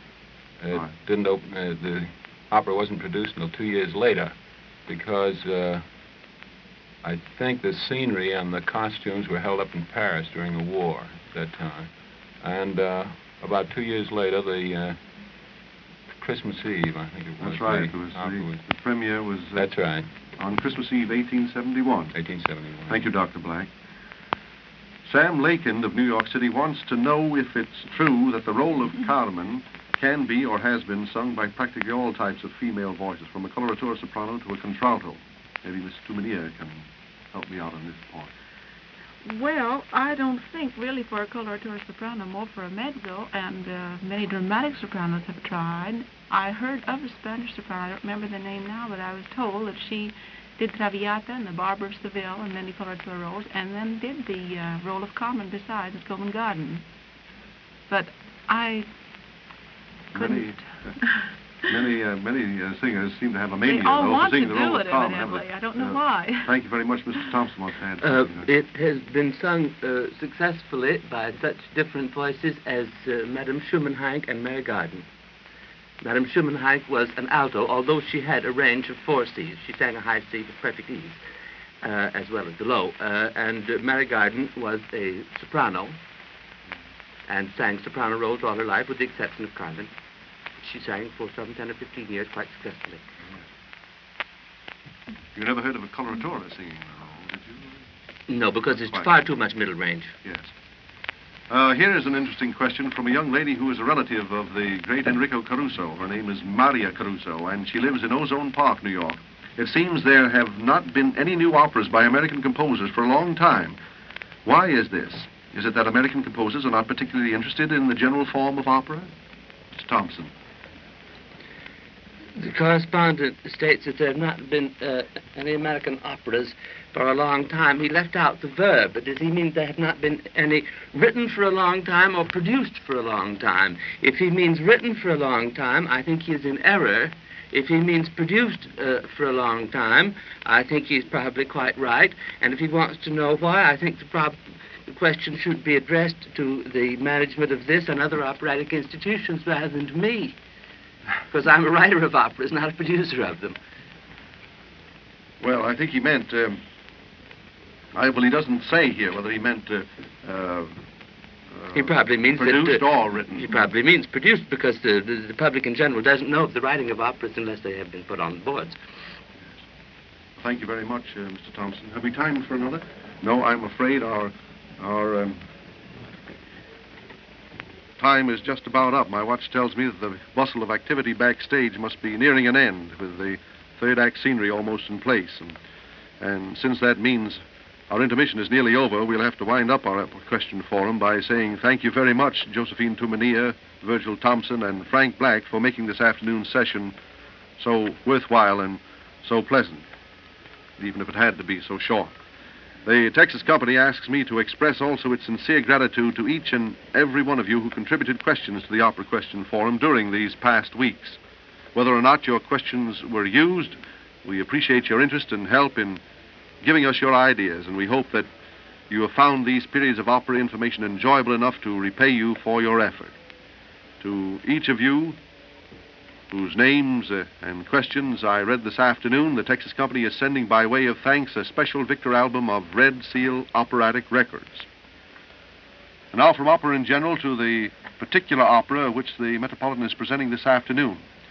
It Right. didn't open. Uh, the opera wasn't produced until two years later, because uh, I think the scenery and the costumes were held up in Paris during the war at that time, and uh, about two years later, the uh, Christmas Eve, I think it was. That's right. the It was the, the premiere was uh, That's right, on Christmas Eve, 1871. 1871. Thank you, Dr. Black. Sam Lakin of New York City wants to know if it's true that the role of Carmen can be or has been sung by practically all types of female voices, from a coloratura soprano to a contralto. Maybe Miss Tuminia can help me out on this point. Well, I don't think really for a coloratura soprano, more for a mezzo, and uh, many dramatic sopranos have tried. I heard of a Spanish soprano, I don't remember the name now, but I was told that she did Traviata and the Barber of Seville and many coloratura roles, and then did the uh, role of Carmen besides at Covent Garden. But I couldn't. many, uh, many uh, singers seem to have a they mania, all though, want for to singing the role do of it, Carmen. evidently. I don't know Uh, why. Thank you very much, Mr. Thomson. Wants Uh, it has been sung uh, successfully by such different voices as uh, Madame Schumann-Heink and Mary Garden. Madame Schumann-Heink was an alto, although she had a range of four Cs. She sang a high C with perfect ease, uh, as well as the low. Uh, and uh, Mary Garden was a soprano and sang soprano roles all her life, with the exception of Carmen. She sang for some 10 or 15 years quite successfully. You never heard of a coloratura singing the role, did you? No, because it's Quite. far too much middle range. Yes. Uh, here is an interesting question from a young lady who is a relative of the great Enrico Caruso. Her name is Maria Caruso, and she lives in Ozone Park, New York. It seems there have not been any new operas by American composers for a long time. Why is this? Is it that American composers are not particularly interested in the general form of opera? Mr. Thomson. The correspondent states that there have not been uh, any American operas for a long time. He left out the verb. Does he mean there have not been any written for a long time or produced for a long time? If he means written for a long time, I think he is in error. If he means produced uh, for a long time, I think he's probably quite right. And if he wants to know why, I think the, prob- the question should be addressed to the management of this and other operatic institutions rather than to me. Because I'm a writer of operas, not a producer of them. Well, I think he meant. Um, I, well, he doesn't say here whether he meant. Uh, uh, He probably means that, produced uh, or written. He probably means produced because the, the, the public in general doesn't know of the writing of operas unless they have been put on boards. Thank you very much, uh, Mr. Thomson. Have we time for another? No, I'm afraid our our um, time is just about up. My watch tells me that the bustle of activity backstage must be nearing an end, with the third act scenery almost in place. And, and since that means our intermission is nearly over, we'll have to wind up our question forum by saying thank you very much, Josephine Tuminia, Virgil Thomson, and Frank Black, for making this afternoon's session so worthwhile and so pleasant even if it had to be so short. The Texas Company asks me to express also its sincere gratitude to each and every one of you who contributed questions to the Opera Question Forum during these past weeks. Whether or not your questions were used, we appreciate your interest and help in giving us your ideas, and we hope that you have found these periods of opera information enjoyable enough to repay you for your effort. To each of you, whose names uh, and questions I read this afternoon, the Texas Company is sending by way of thanks a special Victor album of Red Seal Operatic Records. And now from opera in general to the particular opera which the Metropolitan is presenting this afternoon.